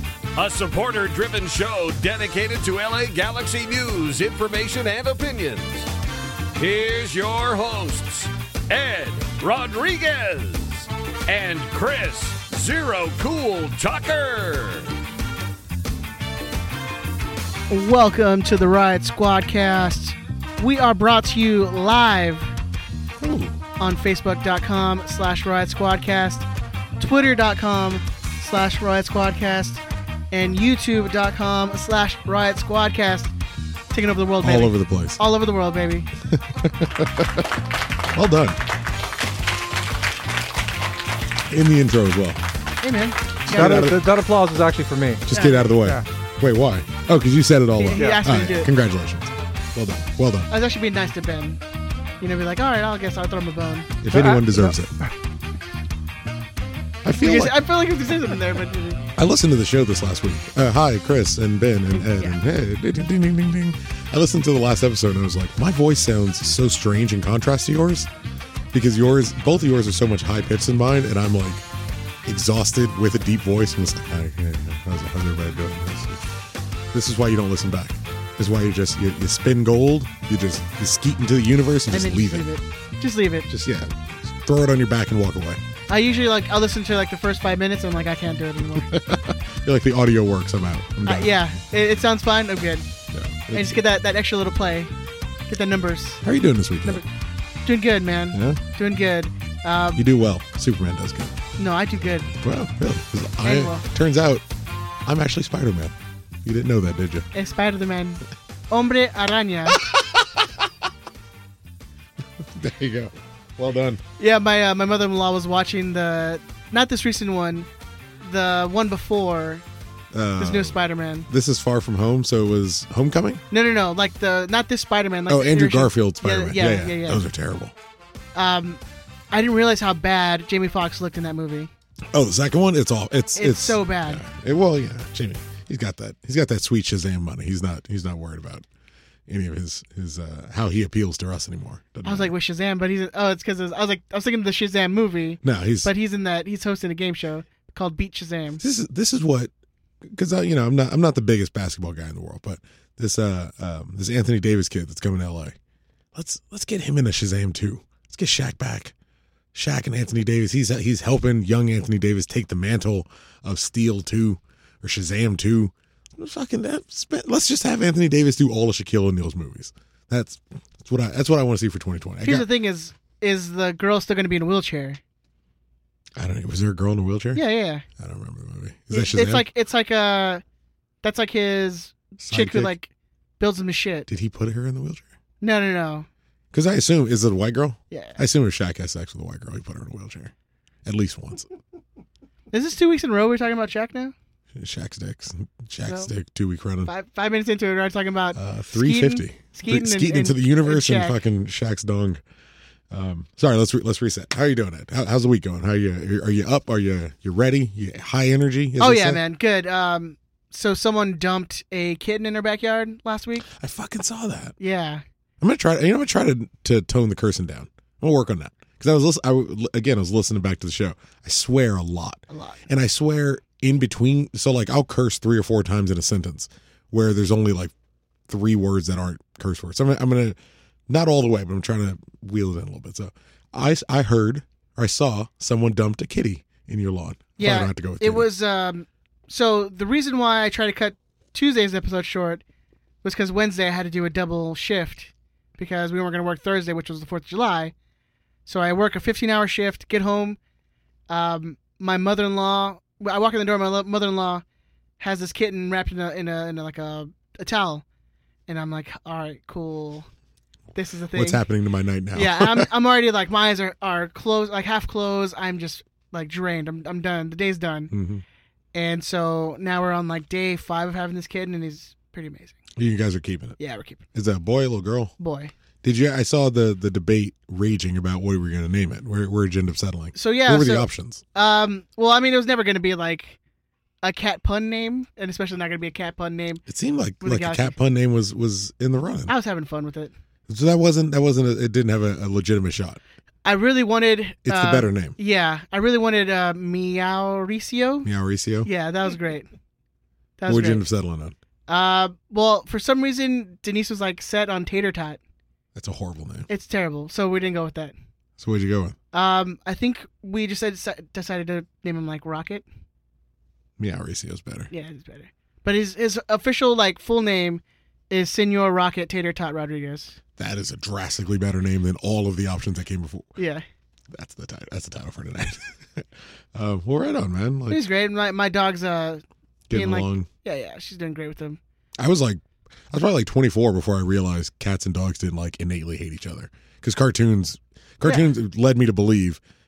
a supporter driven show dedicated to LA Galaxy news, information, and opinions. Here's your hosts, Ed Rodriguez and Chris Zero Cool Tucker. Welcome to the Riot Squadcast. We are brought to you live on Facebook.com slash Riot Squadcast, Twitter.com slash Riot Squadcast, and YouTube.com slash Riot Squadcast. Taking over the world, baby. all over the place. All over the world, baby. Well done. In the intro as well. Hey, man. That, Yeah, out of- that- that applause is actually for me. Just get out of the way. Yeah. Wait, why? Oh, because you said it all. He- up. he asked me All to right, do it. Congratulations. Well done. Well done. I was actually being nice to Ben. You know, be like, all right, I guess I'll throw him a bone. If No, I- anyone deserves it. I feel Uh-huh. Because like I feel like there's something there, but I listened to the show this last week. Uh, hi, Chris and Ben and Ed and hey, ding, ding, ding, ding, ding, ding. I listened to the last episode and I was like, my voice sounds so strange in contrast to yours because yours, both of yours, are so much high pitched than mine, and I'm like exhausted with a deep voice and it's like, "Hi, hi, hi, how's, how's everybody doing? This is, this is why you don't listen back. This is why you just you, you spin gold, you just you skeet into the universe and, and then just leave just it. Just leave it. Just yeah, just throw it on your back and walk away. I usually like I'll listen to like the first five minutes and I'm like I can't do it anymore. You're like the audio works. I'm out. I'm Uh, done. yeah, it, it sounds fine. I'm good. Yeah. I just get that, that extra little play, get the numbers. How are you doing this weekend? Number- Doing good, man. Yeah? Doing good. Um, You do well. Superman does good. no, I do good. Well, really. 'Cause Hey, I, well. Turns out, I'm actually Spider Man. You didn't know that, did you? Es Eh, Spider-Man, hombre araña. There you go. Well done. yeah, my uh, my mother-in-law was watching the not this recent one, the one before Uh, this new Spider-Man. this is far from home, so it was Homecoming. No, no, no, like the not this Spider-Man. Like oh, the Andrew original- Garfield Spider Man. Yeah, yeah, yeah. yeah, Those are terrible. Um, I didn't realize how bad Jamie Foxx looked in that movie. Oh, the second one. It's all. It's It's, so bad. Yeah. It- well, yeah, Jamie. He's got that. He's got that sweet Shazam money. He's not. He's not worried about any of his his uh, how he appeals to us anymore. Doesn't I was like, matter. with Shazam," but he's oh, it's because I was like, I was thinking of the Shazam movie, no, he's but he's in that he's hosting a game show called Beat Shazam. this is this is what because I you know I'm not I'm not the biggest basketball guy in the world, but this uh um, this Anthony Davis kid that's coming to LA, let's let's get him into Shazam too. Let's get Shaq back. Shaq and Anthony Davis. He's he's helping young Anthony Davis take the mantle of Steel two or Shazam two. Fucking that. spend- Let's just have Anthony Davis do all of Shaquille O'Neal's movies. That's that's what I that's what I want to see for 2020. I, Here's got- the thing: is is the girl still going to be in a wheelchair? I don't know. Was there a girl in a wheelchair? Yeah, yeah. yeah. I don't remember the movie. Is that Shazam? It's like it's like uh that's like his chick who Sidekick? like builds him the shit. Did he put her in the wheelchair? No, no, no. Because I assume is it a white girl? Yeah, I assume if Shaq has sex with a white girl, he put her in a wheelchair, at least once. is this two weeks in a row we're talking about Shaq now? Shaq's dicks, Shaq's No. dick, two week running, Five five minutes into it, we're already talking about uh, three fifty, skeeting, and- skeeting into and- the universe and, Shaq. fucking Shaq's dong. Um, sorry, let's re- let's reset. How are you doing? Ed? How, how's the week going? How are you? Are you up? Are you you ready? You high energy? as Oh they yeah, say? man, good. Um, so someone dumped a kitten in her backyard last week. I fucking saw that. Yeah, I'm gonna try. You know, I'm gonna try to to tone the cursing down. I'm gonna work on that because I was listen, I w- again I was listening back to the show. I swear a lot. a lot. and I swear in between so like I'll curse three or four times in a sentence where there's only like three words that aren't curse words. So I'm, I'm gonna not all the way, but I'm trying to wheel it in a little bit. So I I heard or I saw someone dumped a kitty in your lawn. Probably Yeah, don't have to go with It kitty. was um so the reason why I try to cut Tuesday's episode short was because Wednesday I had to do a double shift because we weren't going to work Thursday, which was the Fourth of July. So I work a 15-hour shift, get home. Um, my mother-in-law, I walk in the door. My lo- mother-in-law has this kitten wrapped in a in a, in a like a, a towel, and I'm like, all right, cool. This is the thing. what's happening to my night now. Yeah, I'm, I'm already like my eyes are, are closed, like half closed. I'm just like drained. I'm, I'm done. The day's done. hmm And so now we're on like day five of having this kid, and he's pretty amazing. You guys are keeping it. Yeah, we're keeping Is that a boy, little girl? boy. Did you? I saw the the debate raging about what we were gonna name it. Where where'd you end up settling? So yeah, what were the so, options? um, well, I mean, it was never going to be like a cat pun name, and especially not going to be a cat pun name. It seemed like With a like a galaxy. cat pun name was was in the running. I was having fun with it. So that wasn't that wasn't a, it didn't have a, a legitimate shot. I really wanted. It's the uh, better name. Yeah, I really wanted uh, Meowricio. Meow Yeah, that was great. That What was would you end great. up settling on? Uh, well, for some reason, Denise was like set on Tater Tot. That's a horrible name. It's terrible, so we didn't go with that. So what'd you go with? Um, I think we just said, decided to name him like Rocket. Meow Racio's better. Yeah, it's better. But his his official like full name is Senor Rocket Tater Tot Rodriguez. That is a drastically better name than all of the options that came before. Yeah, That's the title. That's the title for tonight. um, well, right on, man. Like he's great. My my dog's uh getting being like- along. yeah yeah she's doing great with him. I was like, I was probably like 24 before I realized cats and dogs didn't like innately hate each other because cartoons, cartoons led me to believe